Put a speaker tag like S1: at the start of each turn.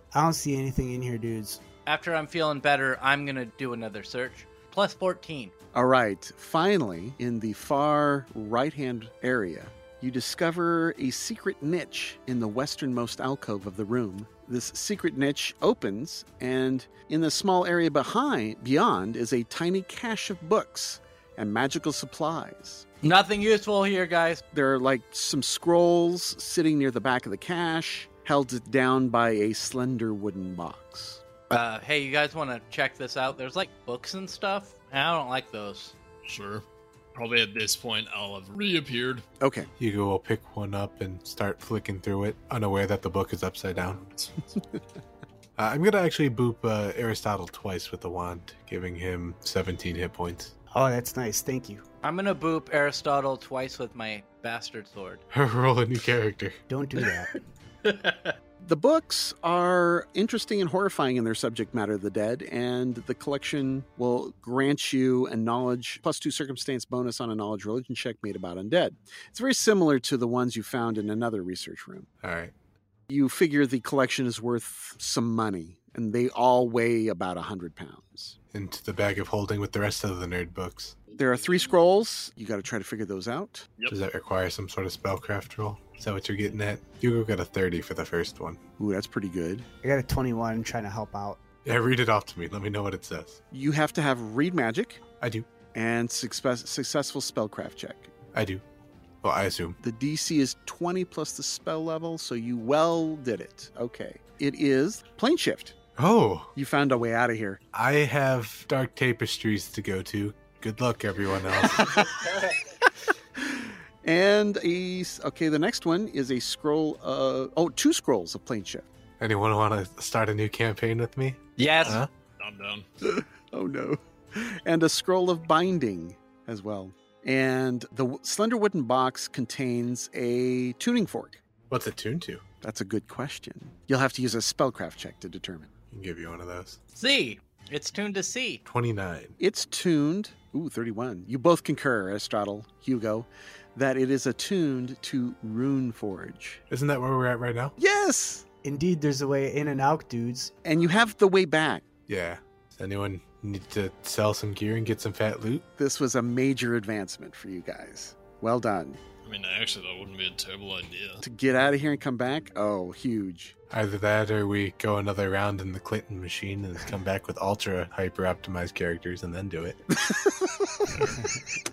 S1: I don't see anything in here, dudes.
S2: After I'm feeling better, I'm going to do another search. Plus 14.
S3: All right, finally, in the far right hand area, you discover a secret niche in the westernmost alcove of the room. This secret niche opens, and in the small area behind, beyond, is a tiny cache of books and magical supplies.
S2: Nothing useful here, guys.
S3: There are like some scrolls sitting near the back of the cache, held down by a slender wooden box.
S2: Uh, hey, you guys want to check this out? There's like books and stuff. and I don't like those.
S4: Sure. Probably at this point, I'll have reappeared.
S3: Okay,
S5: Hugo will pick one up and start flicking through it, unaware that the book is upside down. Uh, I'm going to actually boop uh, Aristotle twice with the wand, giving him 17 hit points.
S1: Oh, that's nice. Thank you.
S2: I'm going to boop Aristotle twice with my bastard sword.
S5: Roll a new character.
S1: Don't do that.
S3: The books are interesting and horrifying in their subject matter of the dead, and the collection will grant you a knowledge plus two circumstance bonus on a knowledge religion check made about undead. It's very similar to the ones you found in another research room.
S5: All right.
S3: You figure the collection is worth some money, and they all weigh about a 100 pounds.
S5: Into the bag of holding with the rest of the nerd books.
S3: There are three scrolls. You got to try to figure those out.
S4: Yep.
S5: Does that require some sort of spellcraft roll? Is that what you're getting at? Hugo got a 30 for the first one.
S3: Ooh, that's pretty good.
S1: I got a 21 trying to help out.
S5: Yeah, read it off to me. Let me know what it says.
S3: You have to have read magic
S5: I do.
S3: and success, successful spellcraft check.
S5: I do. Well, I assume.
S3: The DC is 20 plus the spell level, so you well did it. Okay. It is plane shift.
S5: Oh,
S3: You found a way out of here.
S5: I have dark tapestries to go to. Good luck, everyone else.
S3: and a okay, the next one is a scroll uh oh, two scrolls of plane shift.
S5: Anyone want to start a new campaign with me?
S2: Yes.
S5: Huh?
S4: I'm down.
S3: Oh no. And a scroll of binding as well. And the w- slender wooden box contains a tuning fork.
S5: What's it tuned to?
S3: That's a good question. You'll have to use a spellcraft check to determine.
S5: I can give you one of those.
S2: C. It's tuned to C.
S5: 29.
S3: It's tuned. Ooh, 31. You both concur, Aristotle, Hugo, that it is attuned to Rune Forge.
S5: Isn't that where we're at right now?
S3: Yes!
S1: Indeed, there's a way in and out, dudes.
S3: And you have the way back.
S5: Yeah. Does anyone need to sell some gear and get some fat loot?
S3: This was a major advancement for you guys. Well done.
S4: I mean, actually, that wouldn't be a terrible idea.
S3: To get out of here and come back? Oh, huge.
S5: Either that or we go another round in the Clinton machine and come back with ultra hyper optimized characters and then do it.